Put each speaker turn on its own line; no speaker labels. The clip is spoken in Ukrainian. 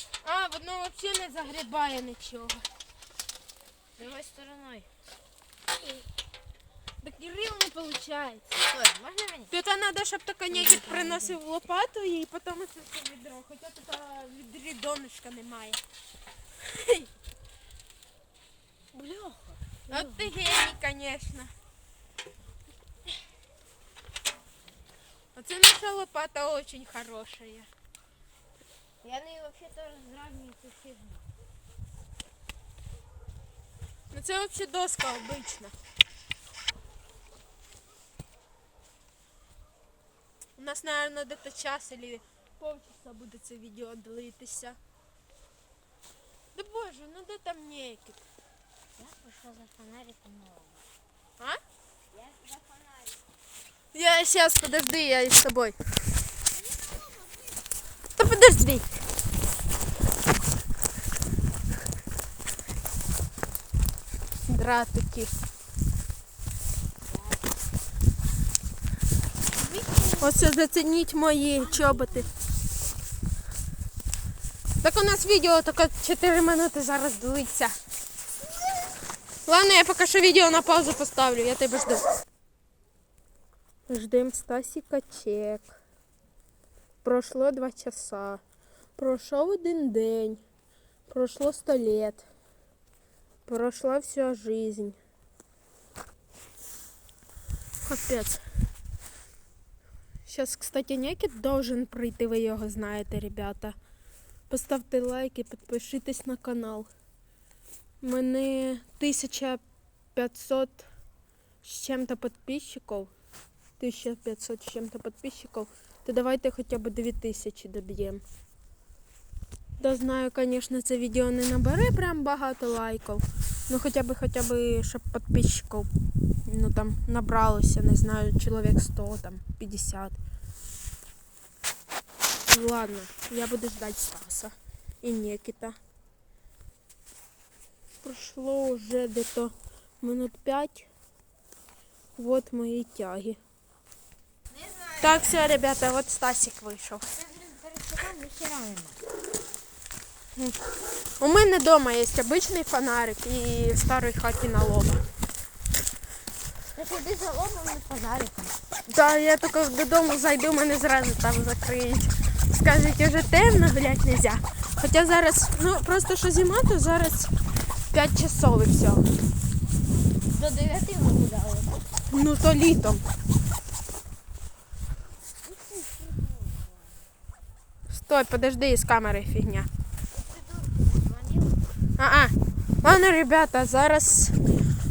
А, воно взагалі не загрібає нічого.
Другой стороной.
Так і рил не виходить.
Стой, можна мені?
Тут треба, щоб таке некіт приносив лопату і потім це все відро. Хоча тут а, в відрі донышка немає.
Бляха.
От ти геній, звісно. Оце наша лопата дуже хороша.
Я не вообще-то разравниваю эту фигню.
Ну це взагалі доска обична. Нас, мабуть, десь час або полчаса буде це відео длитися. Да боже, ну де там некіт?
Я пошла за фонариком новым.
А?
Я за фонариком.
Я сейчас, подожди, я с тобой. Да подожди. Дратики. Оце зацініть мої чоботи. Так у нас відео тільки 4 минути зараз длиться. Ладно, я поки що відео на паузу поставлю, я тебе жду. Ждем Стасіка чек. Пройшло два часа. Пройшов один день. Пройшло сто лет. Прошла вся жизнь. Капець. Сейчас, кстати, некіт должен прийти, ви його знаєте, ребята. Поставте лайк і підпишитесь на канал. У мене 1500 з чим-то підписчиків. 1500 с чем-то подписчиков, то давайте хоча б 2000 доб'ємо. Да знаю, конечно, це відео не набере прям багато лайків. Ну хоча б хоча б, щоб підписчиків ну там набралося, не знаю, чоловік 100, там 50. Ладно, я буду ждать Стаса и Никита. Прошло уже где-то минут пять. Вот мои тяги. Так, все, ребята, вот Стасик вийшов. У мене вдома є обичний фонарик і в старій хаті на лоба.
Так за ломом і фонариком.
Та я тільки додому зайду, мене зразу там закриють. Скажуть, вже темно гуляти не можна. Хоча зараз, ну просто що зима, то зараз 5 часов і все.
До 9 ми гуляли.
Ну то літом. Стой, подожди, з камери фігня. А-а. Ладно, ребята, зараз